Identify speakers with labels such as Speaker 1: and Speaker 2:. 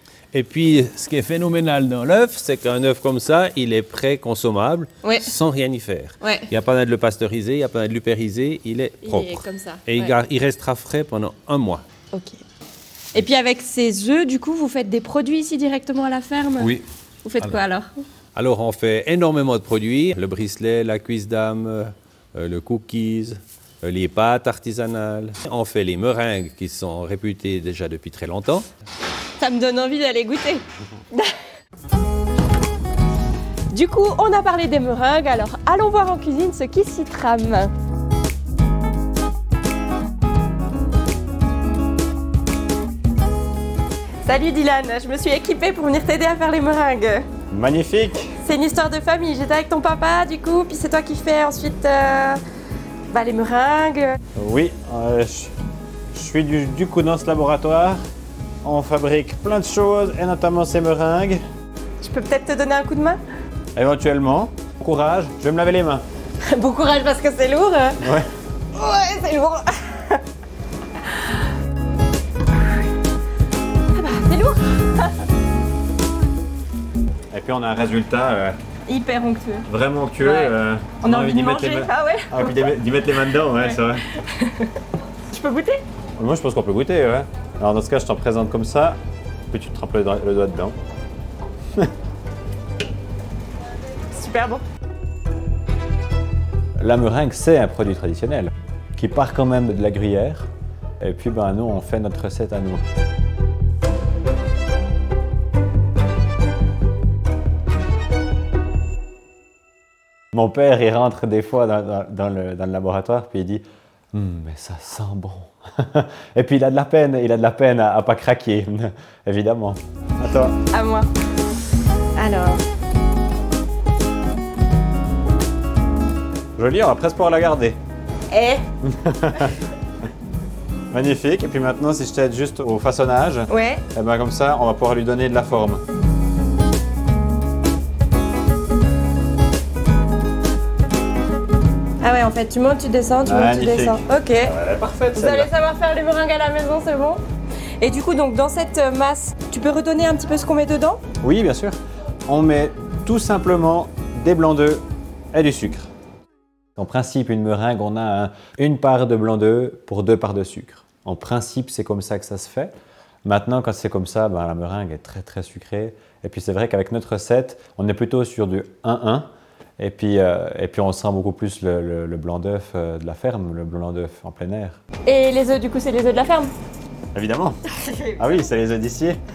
Speaker 1: Et puis, ce qui est phénoménal dans l'œuf, c'est qu'un œuf comme ça, il est pré-consommable
Speaker 2: Ouais.
Speaker 1: sans rien y faire.
Speaker 2: Ouais.
Speaker 1: Il n'y a pas besoin de le pasteuriser, il n'y a pas besoin de l'upériser, il est
Speaker 2: Il est
Speaker 1: propre.
Speaker 2: comme ça,
Speaker 1: Et il
Speaker 2: ouais.
Speaker 1: gar- il restera frais pendant un mois.
Speaker 2: Ok. Et puis avec ces œufs, du coup, vous faites des produits ici directement à la ferme
Speaker 1: Oui.
Speaker 2: Vous faites quoi alors
Speaker 1: Alors, on fait énormément de produits le bracelet, la cuisse d'âme, euh, le cookies, euh, les pâtes artisanales. On fait les meringues qui sont réputées déjà depuis très longtemps.
Speaker 2: Ça me donne envie d'aller goûter. du coup, on a parlé des meringues, alors allons voir en cuisine ce qui s'y trame. Salut Dylan, je me suis équipée pour venir t'aider à faire les meringues.
Speaker 3: Magnifique
Speaker 2: C'est une histoire de famille. J'étais avec ton papa, du coup, puis c'est toi qui fais ensuite euh, bah, les meringues.
Speaker 3: Oui, euh, je je suis du, du coup dans ce laboratoire. On fabrique plein de choses, et notamment ces meringues.
Speaker 2: Je peux peut-être te donner un coup de main
Speaker 3: Éventuellement, courage, je vais me laver les mains.
Speaker 2: Bon courage parce que c'est lourd. hein.
Speaker 3: Ouais.
Speaker 2: Ouais, c'est lourd. ah bah, c'est lourd.
Speaker 3: Et puis on a un résultat euh,
Speaker 2: Hyper onctueux.
Speaker 3: vraiment onctueux.
Speaker 2: Ouais.
Speaker 3: euh,
Speaker 2: On, a envie d'y manger.
Speaker 3: les mains.
Speaker 2: Ah ouais
Speaker 3: Ah, puis d'y d'y mettre les mains dedans, ouais, c'est vrai.
Speaker 2: Je peux goûter
Speaker 3: Moi, je pense qu'on peut goûter, ouais. Alors, dans ce cas, je t'en présente comme ça, puis tu trempes le, doigt- le doigt dedans.
Speaker 2: Super bon.
Speaker 3: La meringue, c'est un produit traditionnel qui part quand même de la gruyère. Et puis, ben, nous, on fait notre recette à nous. Mon père, il rentre des fois dans, dans- dans le, dans le laboratoire, puis il dit Hum, mais ça sent bon. et puis, il a de la peine, il a de la peine à, à pas craquer, évidemment. Attends.
Speaker 2: À moi. Alors,
Speaker 3: Joli, on va presque pouvoir la garder.
Speaker 2: eh
Speaker 3: Magnifique. Et puis maintenant, si je t'aide juste au façonnage,
Speaker 2: Ouais.
Speaker 3: Et ben comme ça, on va pouvoir lui donner de la forme.
Speaker 2: Ah ouais, en fait, tu montes, tu descends, tu montes, tu
Speaker 3: Magnifique.
Speaker 2: descends. Ok.
Speaker 3: Ah, Elle est parfaite
Speaker 2: Vous allez savoir faire les meringues à la maison, c'est bon Et du coup, donc dans cette euh, masse, tu peux redonner un petit peu ce qu'on met dedans
Speaker 3: Oui, bien sûr. On met tout simplement des blancs d'œufs et du sucre. En principe, une meringue, on a un- une part de blanc d'œuf pour deux parts de sucre. En principe, c'est comme ça que ça se fait. Maintenant, quand c'est comme ça, ben, la meringue est très très sucrée. Et puis c'est vrai qu'avec notre recette, on est plutôt sur du 1-1. Et puis, euh, et puis on sent beaucoup plus le, le- le blanc d'œuf euh, de la ferme, le blanc d'œuf en plein air.
Speaker 2: Et les œufs, du coup, c'est les œufs de la ferme.
Speaker 3: Évidemment. Ah oui, c'est les œufs d'ici.